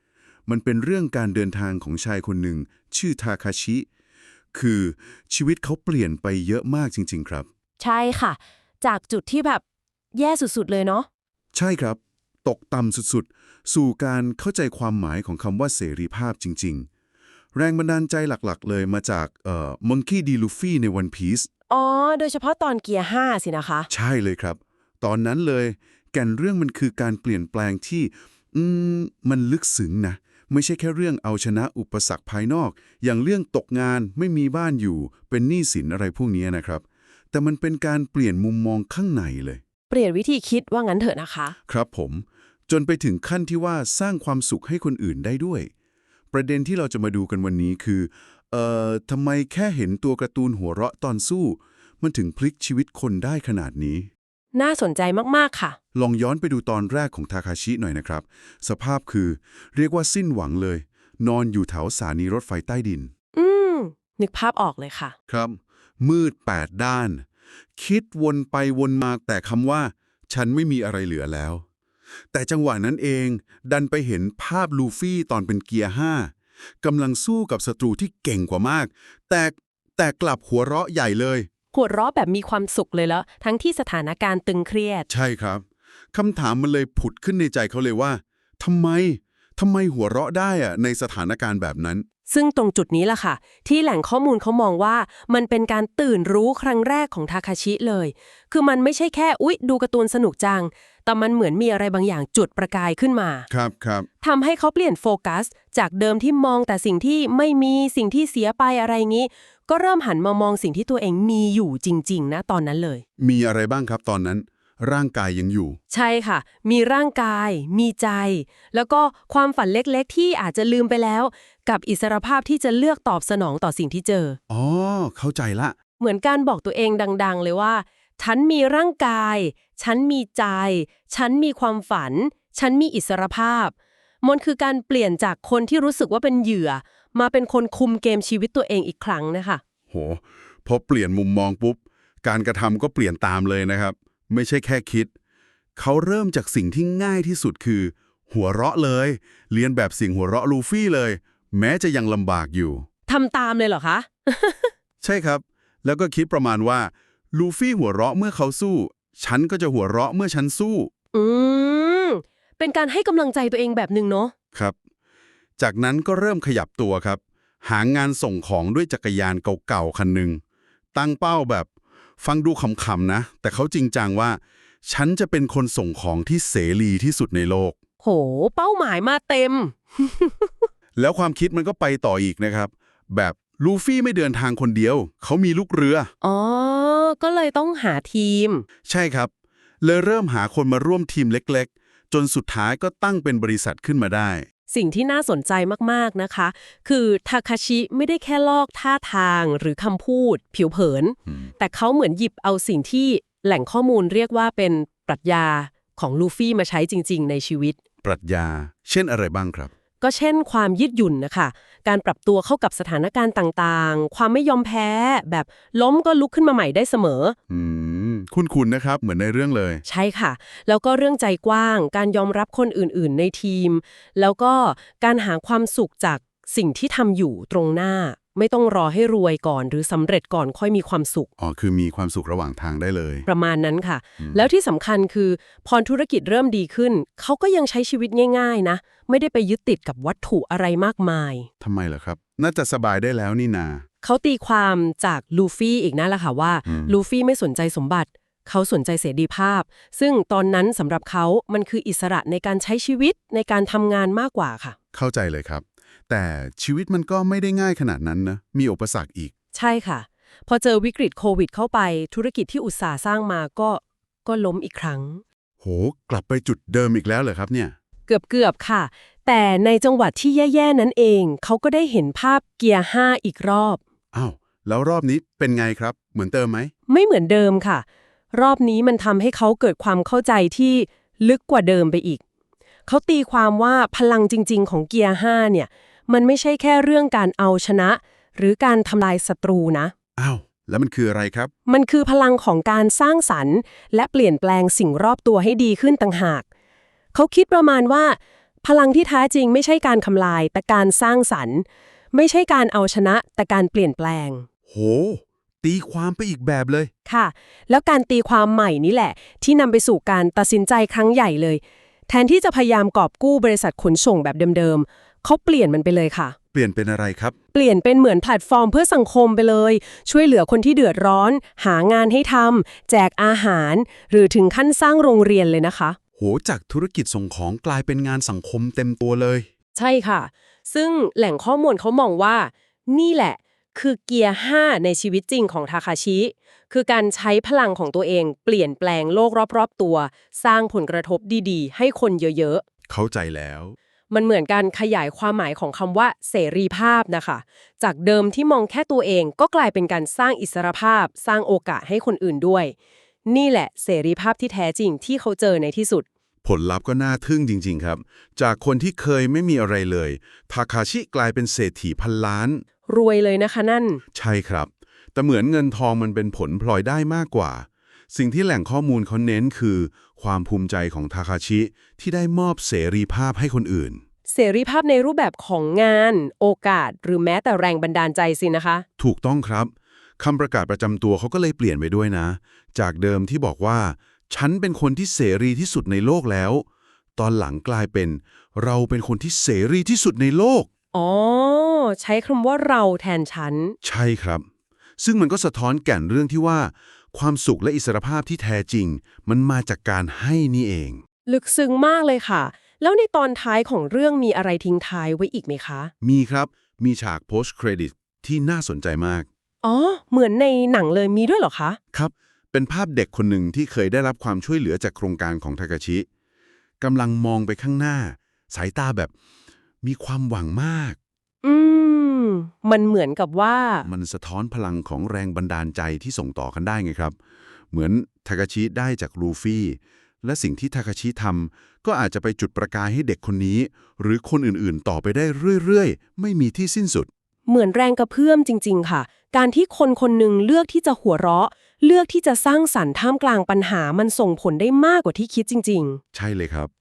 มันเป็นเรื่องการเดินทางของชายคนหนึ่ง ชื่อทาคาชิ คือชีวิตเขาเปลี่ยนไปเยอะมากจริง ๆ ครับ ใช่ค่ะ จากจุดที่แบบแย่สุดๆเลยเนาะ ใช่ครับ ตกต่ำสุดๆ สู่การเข้าใจความหมายของคำว่าเสรีภาพจริง ๆ แรงบันดาลใจหลักๆ เลยมาจากเอ่อมังคีดีลูฟี่ใน One Piece อ๋อ โดยเฉพาะตอนเกียร์5สินะคะ ใช่เลยครับ ตอนนั้นเลยแก่นเรื่องมันคือการเปลี่ยนแปลงที่อืมมันลึกซึ้งนะ ไม่ใช่แค่เรื่องเอาชนะอุปสรรคภายนอก อย่างเรื่องตกงานไม่มีบ้านอยู่ เป็นหนี้สินอะไรพวกนี้นะครับ แต่มันเป็นการเปลี่ยนมุมมองข้างในเลย เปลี่ยนวิธีคิดว่างั้นเถอะนะคะ ครับผม จนไปถึงขั้นที่ว่าสร้างความสุขให้คนอื่นได้ด้วย ประเด็นที่เราจะมาดูกันวันนี้คือ เอ่อทำไมแค่เห็นตัวการ์ตูนหัวเราะตอนสู้ มันถึงพลิกชีวิตคนได้ขนาดนี้ น่าสนใจมากๆค่ะ ลองย้อนไปดูตอนแรกของทาคาชิหน่อยนะครับ สภาพคือ เรียกว่าสิ้นหวังเลย นอนอยู่แถวสถานีรถไฟใต้ดิน อืม นึกภาพออกเลยค่ะ ครับ มืดแปดด้าน คิดวนไปวนมาแต่คำว่า ฉันไม่มีอะไรเหลือแล้ว แต่จังหวะนั้นเอง ดันไปเห็นภาพลูฟี่ตอนเป็นเกียร์ห้า กำลังสู้กับศัตรูที่เก่งกว่ามาก แต่แต่กลับหัวเราะใหญ่เลยหัวเราะแบบมีความสุขเลยแล้ว ทั้งที่สถานการณ์ตึงเครียด ใช่ครับคำถามมันเลยผุดขึ้นในใจเขาเลยว่าทำไมทำไมหัวเราะได้อะในสถานการณ์แบบนั้น ซึ่งตรงจุดนี้ล่ะค่ะ ที่แหล่งข้อมูลเขามองว่ามันเป็นการตื่นรู้ครั้งแรกของทาคาชิเลย คือมันไม่ใช่แค่อุ๊ย ดูการ์ตูนสนุกจัง แต่มันเหมือนมีอะไรบางอย่างจุดประกายขึ้นมา ครับครับทำให้เขาเปลี่ยนโฟกัส จากเดิมที่มองแต่สิ่งที่ไม่มีสิ่งที่เสียไปอะไรงี้ ก็เริ่มหันมามองสิ่งที่ตัวเองมีอยู่จริง ๆ นะตอนนั้นเลย มีอะไรบ้างครับตอนนั้น ร่างกายยังอยู่ ใช่ค่ะ มีร่างกาย มีใจ แล้วก็ความฝันเล็กๆ ที่อาจจะลืมไปแล้ว กับอิสรภาพที่จะเลือกตอบสนองต่อสิ่งที่เจอ อ๋อ เข้าใจละ เหมือนการบอกตัวเองดัง ๆ เลยว่า ฉันมีร่างกาย ฉันมีใจ ฉันมีความฝัน ฉันมีอิสรภาพ มันคือการเปลี่ยนจากคนที่รู้สึกว่าเป็นเหยื่อ มาเป็นคนคุมเกมชีวิตตัวเองอีกครั้งนะคะ โห พอเปลี่ยนมุมมองปุ๊บ การกระทำก็เปลี่ยนตามเลยนะครับ ไม่ใช่แค่คิด เขาเริ่มจากสิ่งที่ง่ายที่สุดคือ หัวเราะเลย เรียนแบบเสิ่งหัวเราะลูฟี่เลย แม้จะยังลำบากอยู่ ทำตามเลยเหรอคะ ใช่ครับ แล้วก็คิดประมาณว่า ลูฟี่หัวเราะเมื่อเขาสู้ ฉันก็จะหัวเราะเมื่อฉันสู้ อืม เป็นการให้กำลังใจตัวเองแบบหนึ่งเนาะ ครับ จากนั้นก็เริ่มขยับตัวครับ หางานส่งของด้วยจักรยานเก่าๆคันหนึ่ง ตั้งเป้าแบบ ฟังดูขำๆนะ แต่เขาจริงจังว่า ฉันจะเป็นคนส่งของที่เสรีที่สุดในโลก โห เป้าหมายมาเต็ม แล้วความคิดมันก็ไปต่ออีกนะครับ แบบลูฟี่ไม่เดินทางคนเดียว เขามีลูกเรือ อ๋อ ก็เลยต้องหาทีม ใช่ครับ เลยเริ่มหาคนมาร่วมทีมเล็กๆ จนสุดท้ายก็ตั้งเป็นบริษัทขึ้นมาได้ สิ่งที่น่าสนใจมากๆนะคะ คือทาคาชิไม่ได้แค่ลอกท่าทางหรือคำพูด ผิวเผิน แต่เขาเหมือนหยิบเอาสิ่งที่แหล่งข้อมูลเรียกว่าเป็นปรัชญาของลูฟี่มาใช้จริง ๆ ในชีวิต ปรัชญา เช่นอะไรบ้างครับ ก็เช่น ความยืดหยุ่นนะคะ การปรับตัวเข้ากับสถานการณ์ต่างๆ ความไม่ยอมแพ้ แบบล้มก็ลุกขึ้นมาใหม่ได้เสมอ อืม คุณๆนะครับ เหมือนในเรื่องเลย ใช่ค่ะ แล้วก็เรื่องใจกว้าง การยอมรับคนอื่นๆ ในทีม แล้วก็การหาความสุขจากสิ่งที่ทำอยู่ตรงหน้า ไม่ต้องรอให้รวยก่อน หรือสำเร็จก่อนค่อยมีความสุข อ๋อ คือมีความสุขระหว่างทางได้เลย ประมาณนั้นค่ะ แล้วที่สำคัญคือ พอธุรกิจเริ่มดีขึ้น เขาก็ยังใช้ชีวิตง่าย ๆ นะ ไม่ได้ไปยึดติดกับวัตถุอะไรมากมาย ทำไมล่ะครับ น่าจะสบายได้แล้วนี่นา เขาตีความจากลูฟี่อีกนั่นแหละค่ะว่าอืมลูฟี่ไม่สนใจสมบัติ เขาสนใจเสรีภาพ ซึ่งตอนนั้นสำหรับเขามันคืออิสระในการใช้ชีวิตในการทำงานมากกว่าค่ะ เข้าใจเลยครับ แต่ชีวิตมันก็ไม่ได้ง่ายขนาดนั้นนะมีอุปสรรคอีก ใช่ค่ะ พอเจอวิกฤตโควิด เข้าไปธุรกิจที่อุตสาห์สร้างมาก็ก็ล้มอีกครั้ง โห กลับไปจุดเดิมอีกแล้วเหรอครับเนี่ย เกือบๆค่ะ แต่ในจังหวัดที่แย่ ๆ นั้นเอง เขาก็ได้เห็นภาพเกียร์ 5 อีกรอบ อ้าวแล้วรอบนี้เป็นไงครับ เหมือนเติมไหม ไม่เหมือนเดิมค่ะ รอบนี้มันทำให้เขาเกิดความเข้าใจที่ลึกกว่าเดิมไปอีก เขาตีความว่าพลังจริง ๆ ของเกียร์5เนี่ย มันไม่ใช่แค่เรื่องการเอาชนะ หรือการทำลายศัตรูนะอ้าวแล้วมันคืออะไรครับ มันคือพลังของการสร้างสรรค์ และเปลี่ยนแปลงสิ่งรอบตัวให้ดีขึ้นต่างหาก เขาคิดประมาณว่า พลังที่แท้จริงไม่ใช่การทำลาย แต่การสร้างสรรค์ ไม่ใช่การเอาชนะ แต่การเปลี่ยนแปลง โห ตีความไปอีกแบบเลย ค่ะ แล้วการตีความใหม่นี้แหละ ที่นำไปสู่การตัดสินใจครั้งใหญ่เลย แทนที่จะพยายามกอบกู้บริษัทขนส่งแบบเดิมๆเขาเปลี่ยนมันไปเลยค่ะ เปลี่ยนเป็นอะไรครับ เปลี่ยนเป็นเหมือนแพลตฟอร์มเพื่อสังคมไปเลย ช่วยเหลือคนที่เดือดร้อน หางานให้ทำแจกอาหาร หรือถึงขั้นสร้างโรงเรียนเลยนะคะ โห จากธุรกิจส่งของกลายเป็นงานสังคมเต็มตัวเลย ใช่ค่ะ ซึ่งแหล่งข้อมูลเขามองว่า นี่แหละคือเกียร์ 5 ในชีวิตจริงของทาคาชิ คือการใช้พลังของตัวเองเปลี่ยนแปลงโลกรอบๆตัว สร้างผลกระทบดีๆ ให้คนเยอะเข้าใจแล้วๆมันเหมือนการขยายความหมายของคำว่าเสรีภาพนะคะ จากเดิมที่มองแค่ตัวเองก็กลายเป็นการสร้างอิสรภาพ สร้างโอกาสให้คนอื่นด้วย นี่แหละเสรีภาพที่แท้จริงที่เขาเจอในที่สุด ผลลัพธ์ก็น่าทึ่งจริง ๆ ครับ จากคนที่เคยไม่มีอะไรเลย ทาคาชิกลายเป็นเศรษฐีพันล้าน รวยเลยนะคะนั่น ใช่ครับ แต่เหมือนเงินทองมันเป็นผลพลอยได้มากกว่า สิ่งที่แหล่งข้อมูลเขาเน้นคือ ความภูมิใจของทาคาชิที่ได้มอบเสรีภาพให้คนอื่น เสรีภาพในรูปแบบของงาน โอกาส หรือแม้แต่แรงบันดาลใจสินะคะ ถูกต้องครับคำประกาศประจำตัวเขาก็เลยเปลี่ยนไปด้วยนะ จากเดิมที่บอกว่า ฉันเป็นคนที่เสรีที่สุดในโลกแล้ว ตอนหลังกลายเป็น เราเป็นคนที่เสรีที่สุดในโลก อ๋อ ใช้คำว่าเราแทนฉัน ใช่ครับ ซึ่งมันก็สะท้อนแก่นเรื่องที่ว่า ความสุขและอิสรภาพที่แท้จริง มันมาจากการให้นี่เอง ลึกซึ้งมากเลยค่ะ แล้วในตอนท้ายของเรื่องมีอะไรทิ้งท้ายไว้อีกไหมคะ มีครับ มีฉาก post credit ที่น่าสนใจมาก อ๋อ เหมือนในหนังเลยมีด้วยเหรอคะ ครับ เป็นภาพเด็กคนหนึ่งที่เคยได้รับความช่วยเหลือจากโครงการของทากาชิกำลังมองไปข้างหน้า สายตาแบบมีความหวังมาก อืม มันเหมือนกับว่า มันสะท้อนพลังของแรงบันดาลใจที่ส่งต่อกันได้ไงครับ เหมือนทากาชิได้จากลูฟี่ และสิ่งที่ทากาชิทำก็อาจจะไปจุดประกายให้เด็กคนนี้ หรือคนอื่นๆ ต่อไปได้เรื่อยๆ ไม่มีที่สิ้นสุด เหมือนแรงกระเพื่อมจริง ๆ ค่ะ การที่คนคนหนึ่งเลือกที่จะหัวเราะ เลือกที่จะสร้างสรรค์ท่ามกลางปัญหามันส่งผลได้มากกว่าที่คิดจริง ๆ ใช่เลยครับ